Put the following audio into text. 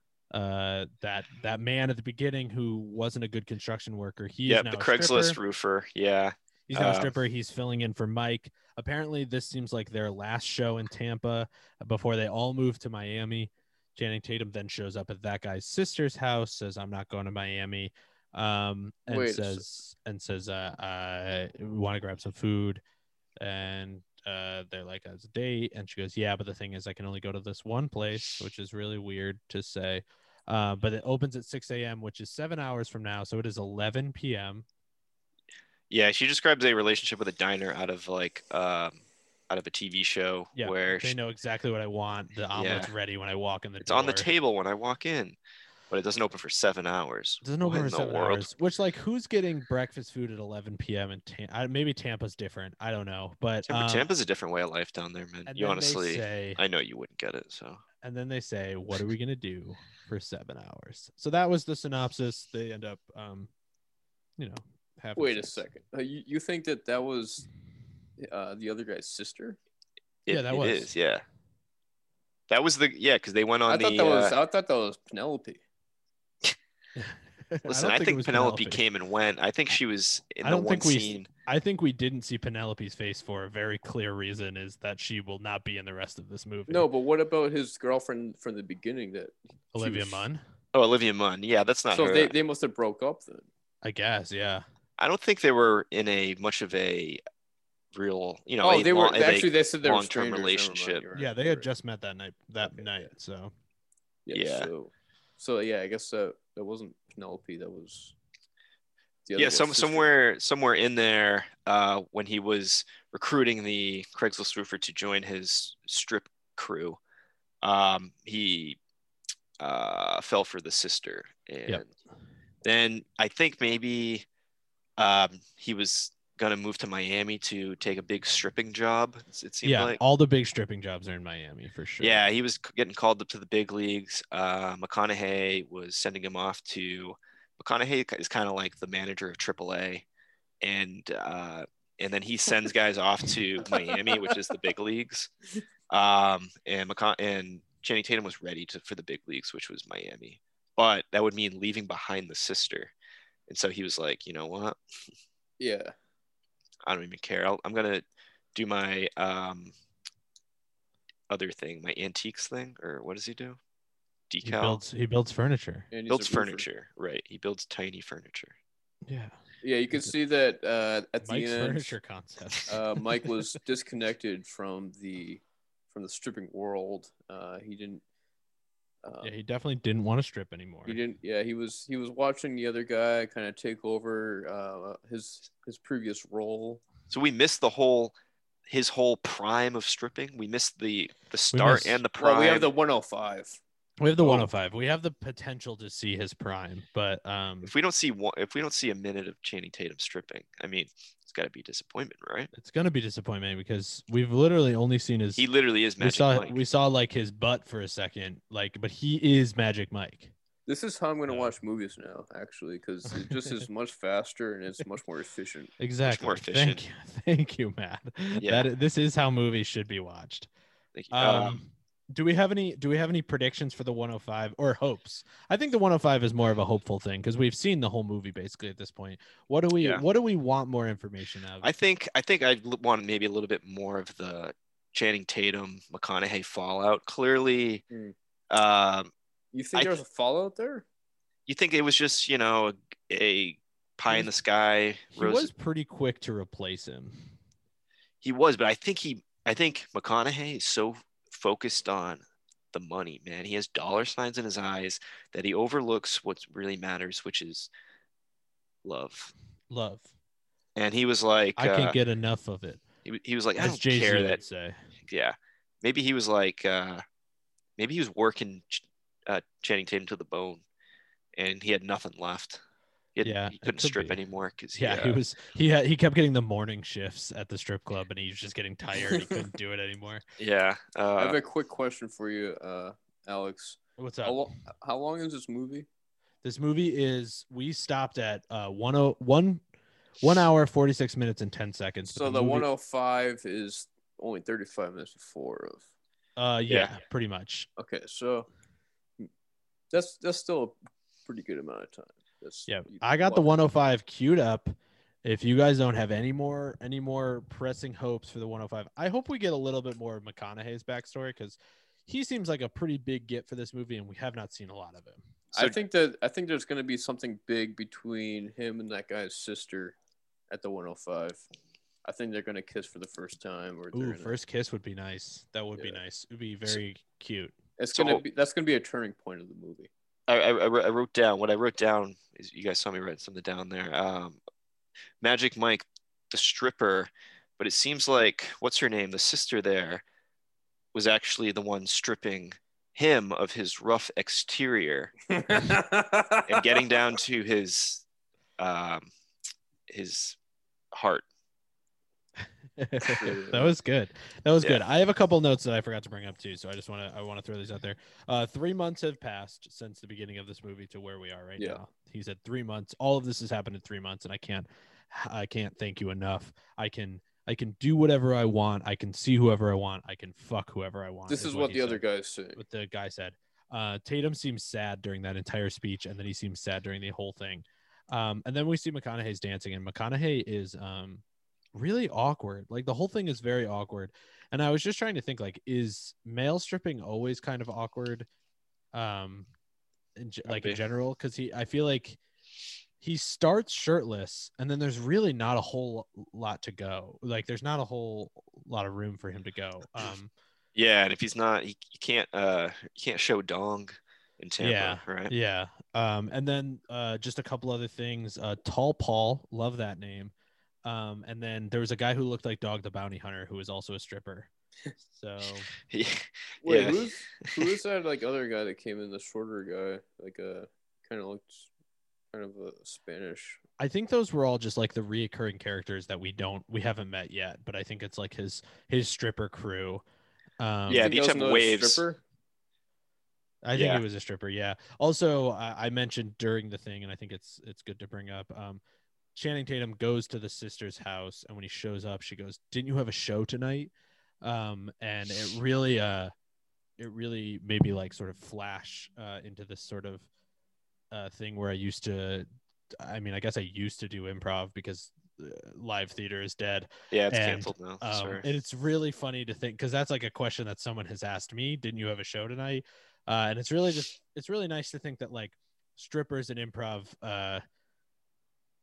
uh that that man at the beginning who wasn't a good construction worker he yeah, is now the a Craigslist stripper. roofer. Yeah. he's now a uh, stripper he's filling in for mike apparently this seems like their last show in tampa before they all move to miami channing tatum then shows up at that guy's sister's house says i'm not going to miami um and Wait a sec. says and says uh i want to grab some food and uh, they're like, "As a date," and she goes, "Yeah, but the thing is, I can only go to this one place, which is really weird to say." Uh, but it opens at 6 a.m., which is seven hours from now, so it is 11 p.m. Yeah, she describes a relationship with a diner out of like um out of a TV show Yeah, where They she, know exactly what I want. The omelet's ready when I walk in the it's on the door. table when I walk in, but it doesn't open for seven hours. It Doesn't What open for in the seven world? hours. Which, like, who's getting breakfast food at 11 p.m. in Tampa? Maybe Tampa's different. I don't know, but Tampa, um, Tampa's a different way of life down there, man. and You then they honestly, say- I know you wouldn't get it. So and then they say, "What are we gonna do for seven hours?" So that was the synopsis. They end up, um, you know, having Wait a sex. second. Uh, you, you think that that was uh, the other guy's sister? it, Yeah, that it was. is, yeah. That was the yeah because they went on I the. thought that was. uh, I thought that was Penelope. I listen, don't I, it think was Penelope, came and went. I think she was in I the don't one think we- scene. I think we didn't see Penelope's face for a very clear reason: is that she will not be in the rest of this movie. No, but what about his girlfriend from the beginning? That Olivia was- Munn, Oh, Olivia Munn. Yeah, that's not so her. they, they must have broke up then. I guess. Yeah, I don't think they were in a much of a real, you know, oh, a they were long- a- actually. They said they were long-term strangers. Never mind, relationship. you're right, yeah, they you're had right. just met that night. That Okay, night, so Yeah. So, so yeah, I guess that that wasn't Penelope. That was. The yeah, guy's some sister. somewhere somewhere in there, uh, when he was recruiting the Craigslist roofer to join his strip crew, um, he uh, fell for the sister, and then I think maybe um, he was gonna move to Miami to take a big stripping job. It seemed yeah, like. all the big stripping jobs are in Miami for sure. Yeah, he was c- getting called up to the big leagues. Uh, McConaughey was sending him off to. McConaughey is kind of like the manager of AAA, and uh, and then he sends guys off to Miami, which is the big leagues. Um, and McCon- and Channing Tatum was ready to, for the big leagues, which was Miami, but that would mean leaving behind the sister, and so he was like, you know what, Yeah. I don't even care. I'll, I'm gonna do my um other thing, my antiques thing, or what does he do? Decal he builds he builds furniture. and he's a builds roofer. furniture, right? He builds tiny furniture. Yeah, Yeah, you can see that uh, at Mike's the end. furniture concept. uh, Mike was disconnected from the from the stripping world. Uh, he didn't. Uh, yeah, he definitely didn't want to strip anymore. he didn't. Yeah, he was he was watching the other guy kind of take over uh, his his previous role. So we missed the whole his whole prime of stripping. We missed the the start missed- and the prime. Well, we have the 105. We have the Oh. 105. We have the potential to see his prime, but um, if we don't see one, if we don't see a minute of Channing Tatum stripping, I mean, it's got to be disappointment, right? it's gonna be disappointment because we've literally only seen his. He literally is we magic. saw Mike. we saw like his butt for a second, like, but he is Magic Mike. This is how I'm going to Yeah. watch movies now, actually, because it just is much faster and it's much more efficient. Exactly. more Thank you, thank you, Matt. Yeah. That this is how movies should be watched. Like, Um, um, do we have any do we have any predictions for the 105 or hopes? I think the 105 is more of a hopeful thing because we've seen the whole movie basically at this point. What do we Yeah. what do we want more information of? I think I think I want maybe a little bit more of the Channing Tatum McConaughey fallout. Clearly, Mm. Hmm. um, You I think there was a fallout there? you think it was just you know a, a pie in the sky. he Rose, was pretty quick to replace him. he was, but I think he I think McConaughey is so focused on the money, man. He has dollar signs in his eyes that he overlooks what really matters, which is love. Love. And he was like, I uh, can't get enough of it. he, he was like, I As don't Jay Z care that would say. yeah maybe he was like uh maybe he was working Ch- uh channing tatum to the bone and he had nothing left he, had- Yeah, he it couldn't could strip be. anymore uh, because Yeah, he was he had, he kept getting the morning shifts at the strip club and he was just getting tired. he couldn't do it anymore. yeah I uh, have a quick question for you, uh, Alex. What's Oh, How, up? lo- how long is this movie? This movie is we stopped at uh one oh one one hour forty six minutes and ten seconds. but So the movie- 105 is only 35 minutes before of. uh yeah, oh Yeah. pretty much. Okay, so that's that's still a pretty good amount of time. That's Yeah. you- I got the wow. one oh five queued up. If you guys don't have any more any more pressing hopes for the 105, I hope we get a little bit more of McConaughey's backstory because he seems like a pretty big get for this movie, and we have not seen a lot of him. I So- think that I think there's going to be something big between him and that guy's sister at the 105. I think they're going to kiss for the first time. Or they're Ooh, gonna- first kiss would be nice. That would be Yeah. nice. It'd be very cute. It's So- gonna be that's gonna be a turning point of the movie. I, I, I wrote- I wrote down what i wrote down is you guys saw me write something down there um magic mike the stripper but it seems like what's her name the sister there was actually the one stripping him of his rough exterior and getting down to his um his heart that was good. That was good. I have a couple notes that I forgot to bring up too, so I just want to I want to throw these out there. Uh, three months have passed since the beginning of this movie to where we are right Yeah. now. He said three months. All of this has happened in three months, and I can't I can't thank you enough. I can I can do whatever I want. I can see whoever I want. I can fuck whoever I want. this is what he the other said- guy's saying. What the guy said. Uh, Tatum seems sad during that entire speech, and then he seems sad during the whole thing. Um, and then we see McConaughey's dancing, and McConaughey is um, really awkward. Like the whole thing is very awkward. And I was just trying to think, like, is male stripping always kind of awkward? Um, in, ge- like in be. general, because he, I feel like he starts shirtless, and then there's really not a whole lot to go. Like, there's not a whole lot of room for him to go. Um, yeah and if he's not he, you can't uh you can't show dong in tampa Yeah. right Yeah. Um, and then uh, just a couple other things. Uh, Tall Paul, love that name. Um, and then there was a guy who looked like Dog the Bounty Hunter who was also a stripper. So Wait, Yeah. who's who is that like other guy that came in? The shorter guy, like uh, kind of looked kind of a Spanish. I think those were all just like the reoccurring characters that we don't we haven't met yet, but I think it's like his his stripper crew. Um, Yeah, Think these that was have another waves. stripper? I think Yeah. it was a stripper. Yeah. Also, I, I mentioned during the thing, and I think it's it's good to bring up. Um, Channing Tatum goes to the sister's house, and when he shows up, she goes, "Didn't you have a show tonight?" Um, and it really, uh, it really made me like sort of flash uh, into this sort of uh, thing where I used to. I mean, I guess I used to do improv because uh, live theater is dead, yeah it's And, canceled now um, sorry. and it's really funny to think because that's like a question that someone has asked me. Didn't you have a show tonight? Uh, and it's really just it's really nice to think that like strippers and improv uh,